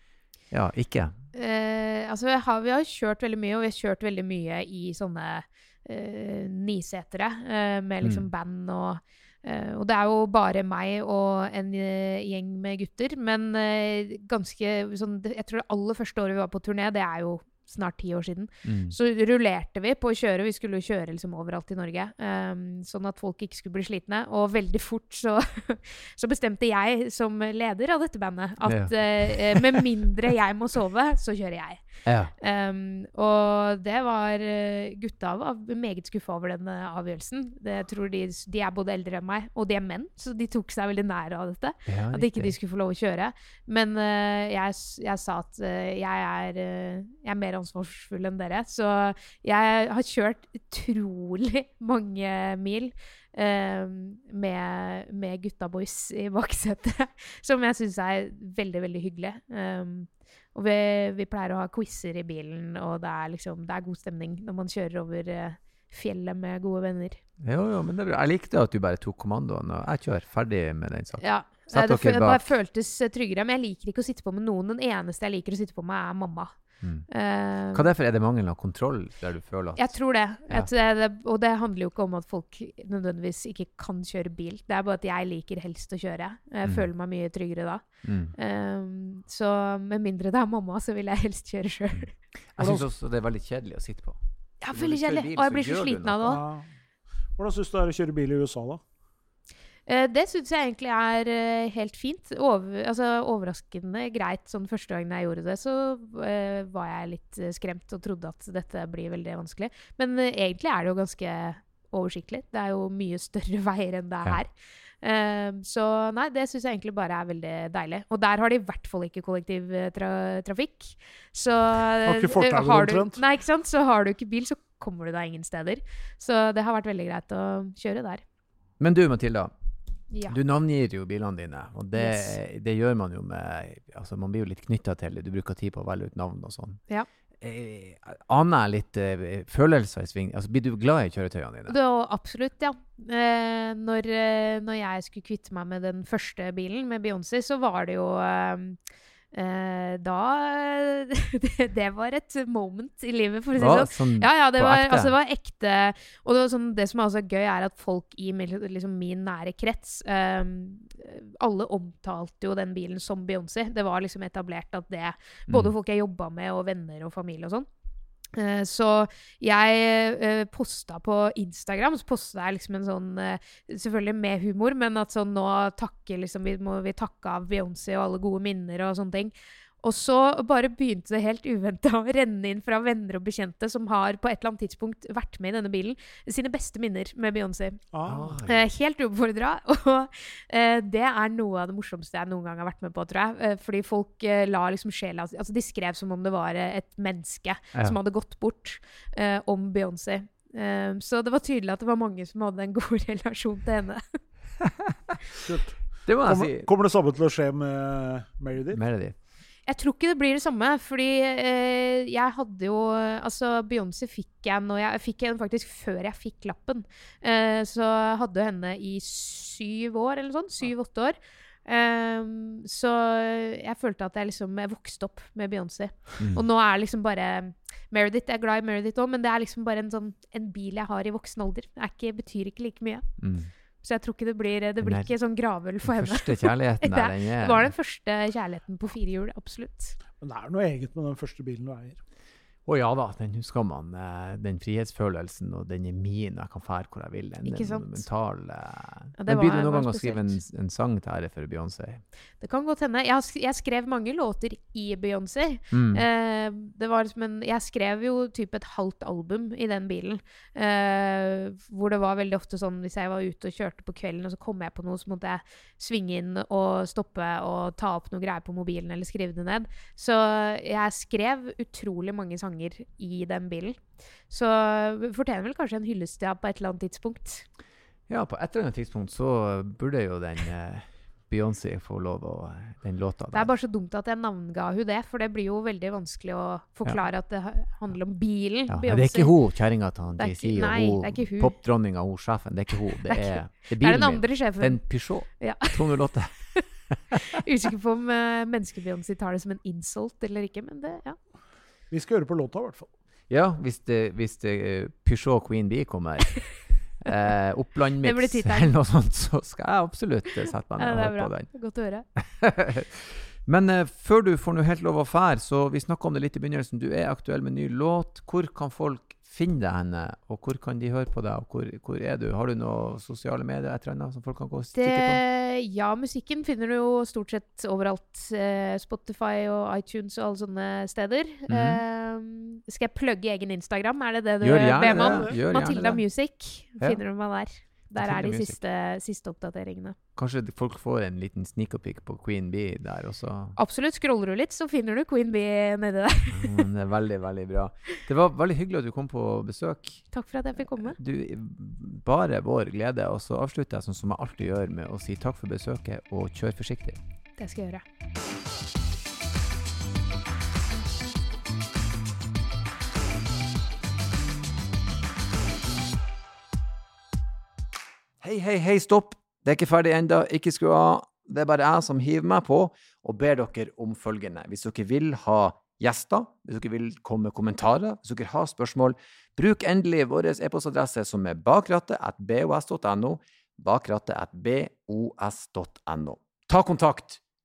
ja, ikke? Eh, altså, vi har, vi har kjørt veldig mye, og vi har kjørt veldig mye i sånne eh, nisetere eh, med liksom Mm. band og og det er jo bare meg og en eh, gjeng med gutter. Men eh, ganske sånn Jeg tror det aller første året vi var på turné, det er jo snart ti år siden. Mm. Så rullerte vi på å kjøre. Vi skulle jo kjøre liksom overalt i Norge. um, sånn at folk ikke skulle bli slitne. Og veldig fort så, så bestemte jeg som leder av dette bandet at eh, med mindre jeg må sove, så kjører jeg. Ja. Um, og det var eh, Gutta var meget skuffa over den eh, avgjørelsen. Det, de, de er både eldre enn meg, og de er menn, så de tok seg veldig nær av dette. ja At ikke de skulle få lov å kjøre. Men uh, jeg, jeg sa at uh, jeg, er, uh, jeg er mer ansvarsfull enn dere. Så jeg har kjørt utrolig mange mil med, med gutta boys i baksetet. Som jeg syns er veldig, veldig hyggelig. Um, og vi, vi pleier å ha quizer i bilen, og det er, liksom, det er god stemning når man kjører over eh, fjellet med gode venner. Jo, jo, men det er. Jeg likte at du bare tok kommandoen, og jeg kjører ferdig med den saken. Ja, Satt eh, det, det bare føltes tryggere. Men jeg liker ikke å sitte på med noen. Den eneste jeg liker å sitte på med, er mamma. Mm. Uh, Hva derfor er det mangel av kontroll der du føler at jeg tror det. Ja. At det, det. Og det handler jo ikke om at folk nødvendigvis ikke kan kjøre bil. Det er bare at jeg liker helst å kjøre. Jeg Mm. føler meg mye tryggere da. mm. Eh, så med mindre det er mamma, så vil jeg helst kjøre sjøl. Jeg syns også det er veldig kjedelig å sitte på. Ja, veldig kjedelig. bil, Og jeg blir så sliten av det òg. Hvordan syns du det er å kjøre bil i USA, da? Eh, det syns jeg egentlig er eh, helt fint. Over, altså, overraskende greit. Sånn første gangen jeg gjorde det, så uh, var jeg litt skremt og trodde at dette blir veldig vanskelig. Men uh, egentlig er det jo ganske oversiktlig. Det er jo mye større veier enn det er Ja. her. Eh, så nei, det syns jeg egentlig bare er veldig deilig. Og der har de i hvert fall ikke kollektivtrafikk. Så Har ikke har du- omtrent. Nei, ikke sant. Så har du ikke bil, så kommer du deg ingen steder. Så det har vært veldig greit å kjøre der. Men du, Matilda. Ja. Du navngir jo bilene dine, og det, Yes. det gjør man jo med altså Man blir jo litt knytta til det. Du bruker tid på å velge ut navn og sånn. Ja. Eh, aner jeg litt eh, følelser i sving? Altså, Blir du glad i kjøretøyene dine? Det absolutt, ja. Eh, når, eh, når jeg skulle kvitte meg med den første bilen, med Beyoncé, så var det jo eh, eh, Da det, det var et moment i livet, for å si det sånn. Sånn, Ja, ja, det var, altså, det var ekte. Og det, var sånn, det som er også gøy, er at folk i liksom, min nære krets um, Alle omtalte jo den bilen som Beyoncé. Det var liksom etablert at det Både Mm. folk jeg jobba med, og venner og familie og sånn. Eh, så jeg uh, posta på Instagram så posta jeg liksom en sånn eh, Selvfølgelig med humor, men at sånn nå takke, liksom, vi må vi takke av Beyoncé og alle gode minner og sånne ting. Og så bare begynte det helt uventa å renne inn fra venner og bekjente som har på et eller annet tidspunkt vært med i denne bilen, sine beste minner med Beyoncé. Ah. Eh, helt uoppfordra. Og eh, det er noe av det morsomste jeg noen gang har vært med på, tror jeg. Eh, fordi folk la liksom sjela Altså, de skrev som om det var et menneske Ja. som hadde gått bort eh, om Beyoncé. Eh, så det var tydelig at det var mange som hadde en god relasjon til henne. Kult. Det må jeg Kommer, si. kommer det samme til å skje med Meredith? Meredith. Jeg tror ikke det blir det samme, fordi eh, jeg hadde jo Altså, Beyoncé fikk jeg når jeg fikk henne faktisk før jeg fikk lappen. Eh, så hadde henne i syv år, eller sånn. Syv-åtte år. Ehm, så jeg følte at jeg liksom jeg vokste opp med Beyoncé. Mm. Og nå er liksom bare Meredith, Jeg er glad i Meredith òg, men det er liksom bare en, sånn, en bil jeg har i voksen alder. Det ikke, betyr ikke like mye. Mm. Så jeg tror ikke det blir Det blir ikke sånn gravøl for henne. første kjærligheten der, den er Det var den første kjærligheten på fire hjul, absolutt. Men det er noe eget med den første bilen du eier. Å ja da, den husker man. eh, Den frihetsfølelsen og den er min, jeg kan fære hvor jeg vil. Den, Ikke sant? Den eh. Ja, det var- noen gang å skrive en, en sang til ære for Beyoncé? Det kan godt hende. Jeg, har jeg skrev mange låter i Beyoncé. Mm. Eh, det var liksom en, jeg skrev jo typ et halvt album i den bilen. Eh, hvor det var veldig ofte sånn hvis jeg var ute og kjørte på kvelden, og så kom jeg på noe, så måtte jeg svinge inn og stoppe og ta opp noe greier på mobilen eller skrive det ned. Så jeg skrev utrolig mange sanger i den bilen. Så fortjener vel kanskje en hyllest ja, på et eller annet tidspunkt. Ja, på et eller annet tidspunkt så burde jo den eh, Beyoncé få lov å Den låta Det er bare så dumt at jeg navnga hun det, for det blir jo veldig vanskelig å forklare at det handler om bilen. Ja, det er ikke hun kjæringa til han er JC og er hun popdronninga og hun sjefen. Det er ikke hun. Det Det er bilen min. det er er den andre sjefen. Det er en Peugeot Ja. 208. Usikker på om uh, menneske-Beyoncé tar det som en insult eller ikke, men det, ja. Vi skal høre på låta, i hvert fall. Ja, hvis det, hvis det eh, Peugeot Queen Bee kommer, eh, Det Oppland-mix eller noe sånt, så skal jeg absolutt sette meg ned og høre på den. Godt å høre. Men eh, før du får noe helt lov å fære, så vi snakka om det litt i begynnelsen. Du er aktuell med ny låt. Hvor kan folk finne deg henne, og hvor kan de høre på deg? og Hvor, hvor er du? Har du noe sosiale medier et eller annet som folk kan gå og stikke på? Ja, musikken finner du jo stort sett overalt. Eh, Spotify og iTunes og alle sånne steder. Mhm. Eh, skal jeg plugge egen Instagram? Er det det du ber meg om? Matilda det. Music finner du meg der. Der er de siste, siste oppdateringene. Kanskje folk får en liten sneak peek på Queen Bee der også. Absolutt. Scroller du litt, så finner du Queen Bee nedi der. mm, det er veldig, veldig bra. Det var veldig hyggelig at du kom på besøk. Takk for at jeg fikk komme. Du, bare vår glede. Og så avslutter jeg sånn som jeg alltid gjør, med å si takk for besøket og kjør forsiktig. Det skal jeg gjøre. Hei, hei, hei, stopp! Det er ikke ferdig ennå. Ikke skru av. Det er bare jeg som hiver meg på og ber dere om følgende. Hvis dere vil ha gjester, hvis dere vil komme med kommentarer, hvis dere har spørsmål, bruk endelig vår e-postadresse som er bakrattet.bos.no. Bakrattet.bos.no. Ta kontakt,